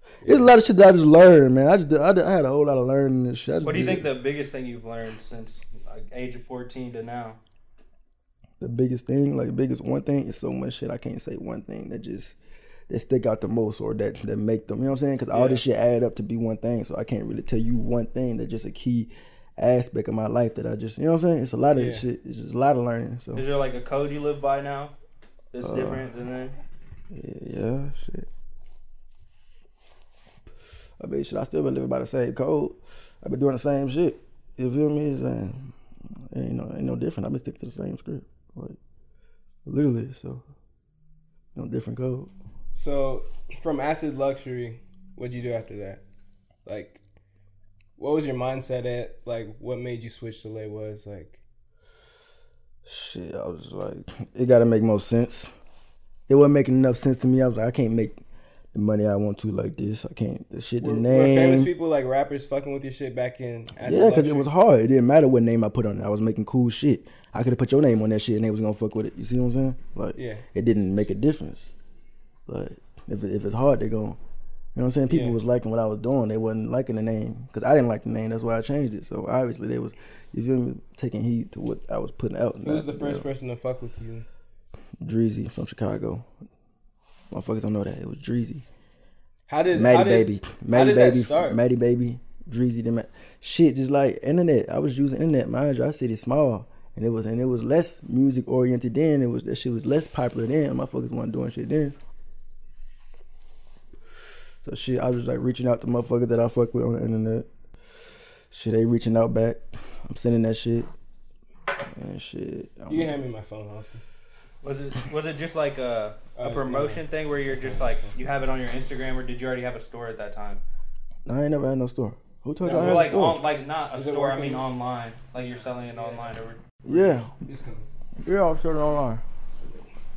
It's a lot of shit that I just learned, man. I just did- I, did- I had a whole lot of learning this shit. I just What do you did think the biggest thing you've learned since like, age of fourteen to now? the biggest thing, like the biggest one thing, is so much shit. I can't say one thing that just that stick out the most or that that make them. You know what I'm saying? Because all this shit added up to be one thing. So I can't really tell you one thing that's just a key aspect of my life that I just. You know what I'm saying? It's a lot of Yeah. shit. It's just a lot of learning. So Is there like a code you live by now Uh. that's different than then? Yeah, yeah, shit. I mean, shit, I still been living by the same code. I've been doing the same shit. You feel me? It's, uh, ain't no, ain't no different. I've been sticking to the same script, like literally. So, no different code. So from acid luxury, what'd you do after that? Like, what was your mindset at? Like, what made you switch to lay was like? Shit, I was like, it got to make more sense. It wasn't making enough sense to me. I was like, I can't make the money I want to like this. I can't. The shit, the Were, were famous name. people like rappers fucking with your shit back in? Acid Yeah, because it Luxury? was hard. It didn't matter what name I put on it. I was making cool shit. I could have put your name on that shit and they was gonna fuck with it. You see what I'm saying? Like, Yeah. it didn't make a difference. Like, if it- if it's hard, they gon' You know what I'm saying? People Yeah. was liking what I was doing. They wasn't liking the name because I didn't like the name. That's why I changed it. So obviously they was, you feel me, taking heed to what I was putting out. Who was the Not- first person to fuck with you? Dreezy from Chicago. Motherfuckers don't know that it was Dreezy. How did how Maddie did- Baby. Maddie did that Baby. start? Maddie Baby. Dreezy. Them shit, just like internet. I was using internet, mind you. I said it's small. And it was and it was less music oriented then. It was that shit was less popular then. Motherfuckers wasn't doing shit then. So shit, I was like reaching out to motherfuckers that I fuck with on the internet. Shit, they reaching out back. I'm sending that shit. And shit. I'm- You can hand me my phone, Austin. Was it was it just like a Uh, a yeah. promotion thing where you're just like you have it on your Instagram, or did you already have a store at that time? I ain't never had no store. Who told No, um, you I Well, had like a store? on, like not a Is it store. I working? mean online. Like you're selling it online over. yeah. It's coming. Yeah, I was selling online.